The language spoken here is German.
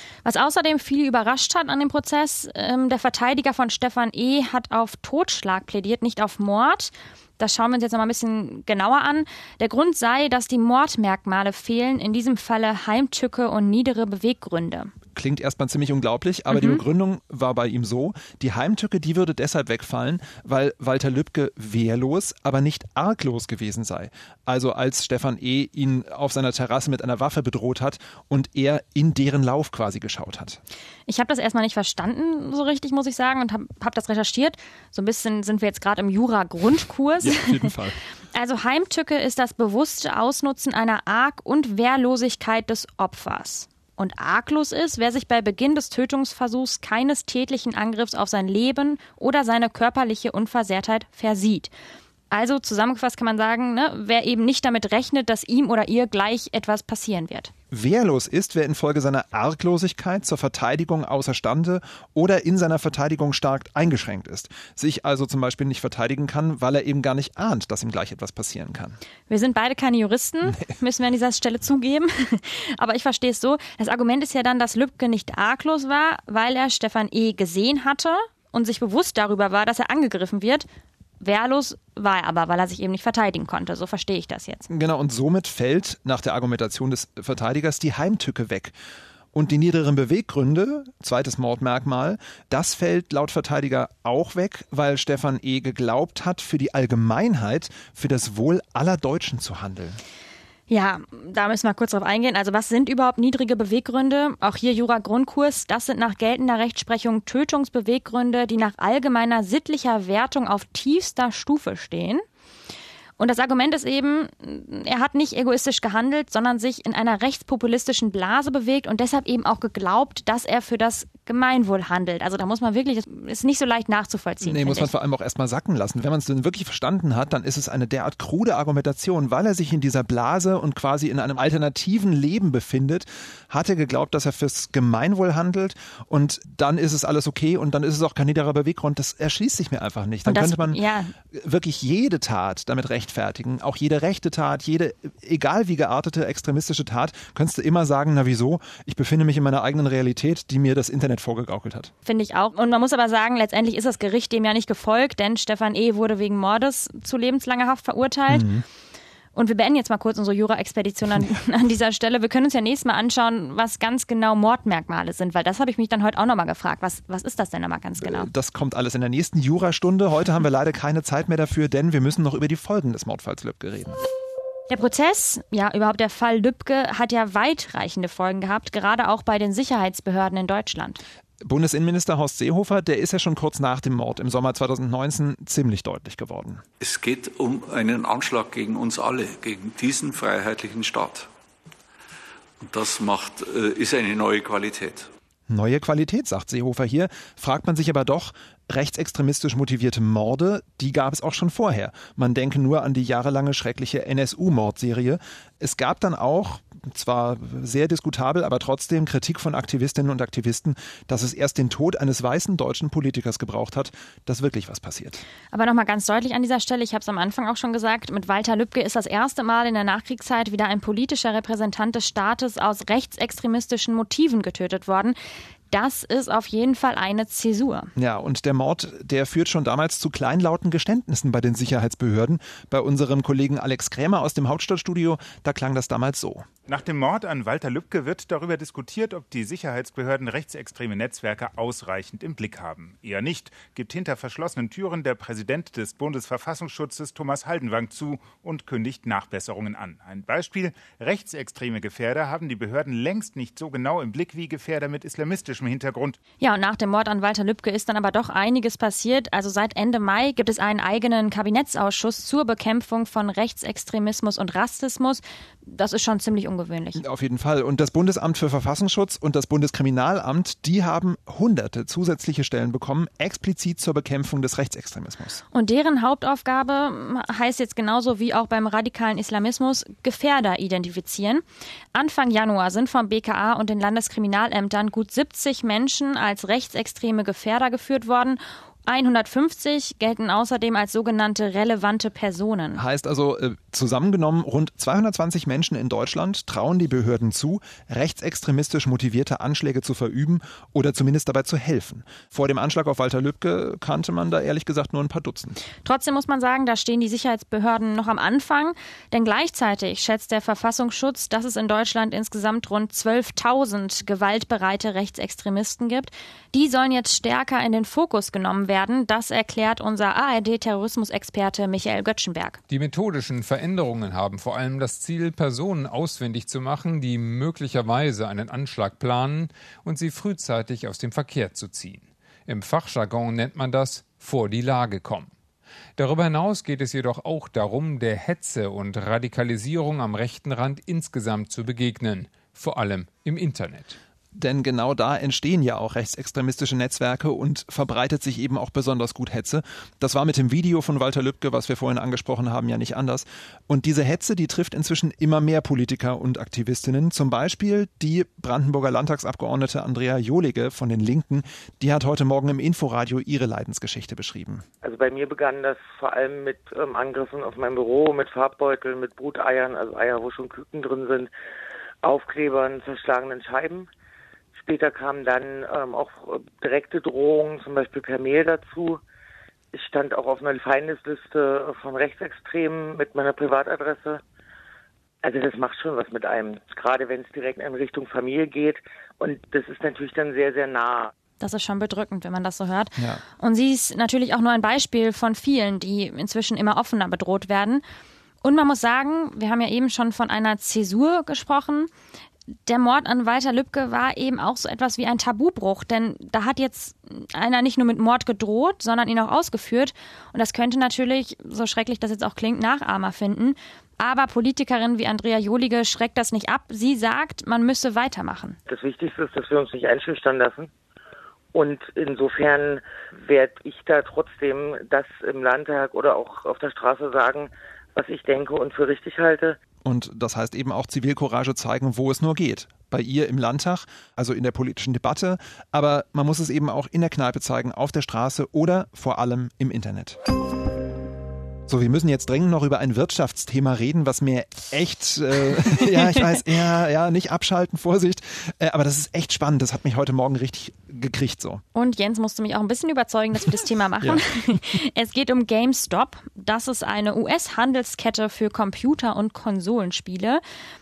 Was außerdem viele überrascht hat an dem Prozess, ähm, der Verteidiger von Stefan E. hat auf Totschlag plädiert, nicht auf Mord. Das schauen wir uns jetzt noch mal ein bisschen genauer an. Der Grund sei, dass die Mordmerkmale fehlen, in diesem Falle Heimtücke und niedere Beweggründe klingt erstmal ziemlich unglaublich, aber mhm. die Begründung war bei ihm so, die Heimtücke, die würde deshalb wegfallen, weil Walter Lübcke wehrlos, aber nicht arglos gewesen sei. Also als Stefan E. ihn auf seiner Terrasse mit einer Waffe bedroht hat und er in deren Lauf quasi geschaut hat. Ich habe das erstmal nicht verstanden, so richtig, muss ich sagen, und habe hab das recherchiert. So ein bisschen sind wir jetzt gerade im Jura-Grundkurs. Ja, auf jeden Fall. Also Heimtücke ist das bewusste Ausnutzen einer Arg- und Wehrlosigkeit des Opfers und arglos ist, wer sich bei Beginn des Tötungsversuchs keines tätlichen Angriffs auf sein Leben oder seine körperliche Unversehrtheit versieht. Also zusammengefasst kann man sagen, ne, wer eben nicht damit rechnet, dass ihm oder ihr gleich etwas passieren wird. Wehrlos ist, wer infolge seiner Arglosigkeit zur Verteidigung außerstande oder in seiner Verteidigung stark eingeschränkt ist, sich also zum Beispiel nicht verteidigen kann, weil er eben gar nicht ahnt, dass ihm gleich etwas passieren kann. Wir sind beide keine Juristen, nee. müssen wir an dieser Stelle zugeben. Aber ich verstehe es so. Das Argument ist ja dann, dass Lübcke nicht arglos war, weil er Stefan E. gesehen hatte und sich bewusst darüber war, dass er angegriffen wird Wehrlos war er aber, weil er sich eben nicht verteidigen konnte. So verstehe ich das jetzt. Genau, und somit fällt nach der Argumentation des Verteidigers die Heimtücke weg. Und die niederen Beweggründe, zweites Mordmerkmal, das fällt laut Verteidiger auch weg, weil Stefan E. geglaubt hat, für die Allgemeinheit, für das Wohl aller Deutschen zu handeln. Ja, da müssen wir kurz drauf eingehen. Also was sind überhaupt niedrige Beweggründe? Auch hier Jura-Grundkurs. Das sind nach geltender Rechtsprechung Tötungsbeweggründe, die nach allgemeiner sittlicher Wertung auf tiefster Stufe stehen. Und das Argument ist eben, er hat nicht egoistisch gehandelt, sondern sich in einer rechtspopulistischen Blase bewegt und deshalb eben auch geglaubt, dass er für das Gemeinwohl handelt. Also da muss man wirklich, das ist nicht so leicht nachzuvollziehen. Nee, muss man vor allem auch erstmal sacken lassen. Wenn man es denn wirklich verstanden hat, dann ist es eine derart krude Argumentation, weil er sich in dieser Blase und quasi in einem alternativen Leben befindet, hat er geglaubt, dass er fürs Gemeinwohl handelt und dann ist es alles okay und dann ist es auch kein niederer Beweggrund. Das erschließt sich mir einfach nicht. Dann das, könnte man ja. wirklich jede Tat damit rechtfertigen, auch jede rechte Tat, jede, egal wie geartete extremistische Tat, könntest du immer sagen, na wieso? Ich befinde mich in meiner eigenen Realität, die mir das Internet Internet vorgegaukelt hat. Finde ich auch. Und man muss aber sagen, letztendlich ist das Gericht dem ja nicht gefolgt, denn Stefan E. wurde wegen Mordes zu lebenslanger Haft verurteilt. Mhm. Und wir beenden jetzt mal kurz unsere Jura-Expedition an, an, dieser Stelle. Wir können uns ja nächstes Mal anschauen, was ganz genau Mordmerkmale sind, weil das habe ich mich dann heute auch nochmal gefragt. Was, was ist das denn nochmal ganz genau? Das kommt alles in der nächsten Jurastunde. Heute haben wir leider keine Zeit mehr dafür, denn wir müssen noch über die Folgen des Mordfalls Lübcke reden. Der Prozess, ja, überhaupt der Fall Lübcke, hat ja weitreichende Folgen gehabt, gerade auch bei den Sicherheitsbehörden in Deutschland. Bundesinnenminister Horst Seehofer, der ist ja schon kurz nach dem Mord im Sommer 2019 ziemlich deutlich geworden. Es geht um einen Anschlag gegen uns alle, gegen diesen freiheitlichen Staat. Und das macht, äh, ist eine neue Qualität. Neue Qualität, sagt Seehofer hier, fragt man sich aber doch, rechtsextremistisch motivierte Morde, die gab es auch schon vorher. Man denke nur an die jahrelange schreckliche NSU-Mordserie. Es gab dann auch, zwar sehr diskutabel, aber trotzdem Kritik von Aktivistinnen und Aktivisten, dass es erst den Tod eines weißen deutschen Politikers gebraucht hat, dass wirklich was passiert. Aber nochmal ganz deutlich an dieser Stelle, ich habe es am Anfang auch schon gesagt, mit Walter Lübcke ist das erste Mal in der Nachkriegszeit wieder ein politischer Repräsentant des Staates aus rechtsextremistischen Motiven getötet worden das ist auf jeden Fall eine Zäsur. Ja, und der Mord, der führt schon damals zu kleinlauten Geständnissen bei den Sicherheitsbehörden. Bei unserem Kollegen Alex Krämer aus dem Hauptstadtstudio, da klang das damals so. Nach dem Mord an Walter Lübcke wird darüber diskutiert, ob die Sicherheitsbehörden rechtsextreme Netzwerke ausreichend im Blick haben. Eher nicht, gibt hinter verschlossenen Türen der Präsident des Bundesverfassungsschutzes Thomas Haldenwang zu und kündigt Nachbesserungen an. Ein Beispiel, rechtsextreme Gefährder haben die Behörden längst nicht so genau im Blick wie Gefährder mit islamistischem Hintergrund. Ja, und nach dem Mord an Walter Lübcke ist dann aber doch einiges passiert. Also seit Ende Mai gibt es einen eigenen Kabinettsausschuss zur Bekämpfung von Rechtsextremismus und Rassismus. Das ist schon ziemlich ungewöhnlich. Auf jeden Fall. Und das Bundesamt für Verfassungsschutz und das Bundeskriminalamt, die haben hunderte zusätzliche Stellen bekommen, explizit zur Bekämpfung des Rechtsextremismus. Und deren Hauptaufgabe heißt jetzt genauso wie auch beim radikalen Islamismus Gefährder identifizieren. Anfang Januar sind vom BKA und den Landeskriminalämtern gut 70 Menschen als rechtsextreme Gefährder geführt worden 150 gelten außerdem als sogenannte relevante Personen. Heißt also, äh, zusammengenommen rund 220 Menschen in Deutschland trauen die Behörden zu, rechtsextremistisch motivierte Anschläge zu verüben oder zumindest dabei zu helfen. Vor dem Anschlag auf Walter Lübcke kannte man da ehrlich gesagt nur ein paar Dutzend. Trotzdem muss man sagen, da stehen die Sicherheitsbehörden noch am Anfang, denn gleichzeitig schätzt der Verfassungsschutz, dass es in Deutschland insgesamt rund 12.000 gewaltbereite Rechtsextremisten gibt. Die sollen jetzt stärker in den Fokus genommen werden werden. Das erklärt unser ARD-Terrorismusexperte Michael Göttschenberg. Die methodischen Veränderungen haben vor allem das Ziel, Personen auswendig zu machen, die möglicherweise einen Anschlag planen und sie frühzeitig aus dem Verkehr zu ziehen. Im Fachjargon nennt man das vor die Lage kommen. Darüber hinaus geht es jedoch auch darum, der Hetze und Radikalisierung am rechten Rand insgesamt zu begegnen, vor allem im Internet. Denn genau da entstehen ja auch rechtsextremistische Netzwerke und verbreitet sich eben auch besonders gut Hetze. Das war mit dem Video von Walter Lübcke, was wir vorhin angesprochen haben, ja nicht anders. Und diese Hetze, die trifft inzwischen immer mehr Politiker und Aktivistinnen. Zum Beispiel die Brandenburger Landtagsabgeordnete Andrea Jolige von den Linken. Die hat heute Morgen im Inforadio ihre Leidensgeschichte beschrieben. Also bei mir begann das vor allem mit ähm, Angriffen auf mein Büro, mit Farbbeuteln, mit Bruteiern, also Eier, wo schon Küken drin sind, Aufklebern, zerschlagenen Scheiben. Später kamen dann ähm, auch direkte Drohungen, zum Beispiel per Mail dazu. Ich stand auch auf einer Feindesliste von Rechtsextremen mit meiner Privatadresse. Also das macht schon was mit einem, gerade wenn es direkt in Richtung Familie geht. Und das ist natürlich dann sehr, sehr nah. Das ist schon bedrückend, wenn man das so hört. Ja. Und sie ist natürlich auch nur ein Beispiel von vielen, die inzwischen immer offener bedroht werden. Und man muss sagen, wir haben ja eben schon von einer Zäsur gesprochen der Mord an Walter Lübcke war eben auch so etwas wie ein Tabubruch, denn da hat jetzt einer nicht nur mit Mord gedroht, sondern ihn auch ausgeführt. Und das könnte natürlich, so schrecklich das jetzt auch klingt, Nachahmer finden. Aber Politikerin wie Andrea Jolige schreckt das nicht ab. Sie sagt, man müsse weitermachen. Das Wichtigste ist, dass wir uns nicht einschüchtern lassen. Und insofern werde ich da trotzdem das im Landtag oder auch auf der Straße sagen, was ich denke und für richtig halte. Und das heißt eben auch Zivilcourage zeigen, wo es nur geht. Bei ihr im Landtag, also in der politischen Debatte, aber man muss es eben auch in der Kneipe zeigen, auf der Straße oder vor allem im Internet. So, wir müssen jetzt dringend noch über ein Wirtschaftsthema reden, was mir echt, äh, ja, ich weiß, eher, ja, nicht abschalten, Vorsicht, äh, aber das ist echt spannend. Das hat mich heute Morgen richtig gekriegt so. Und Jens musste mich auch ein bisschen überzeugen, dass wir das Thema machen. Ja. Es geht um GameStop. Das ist eine US-Handelskette für Computer- und Konsolenspiele.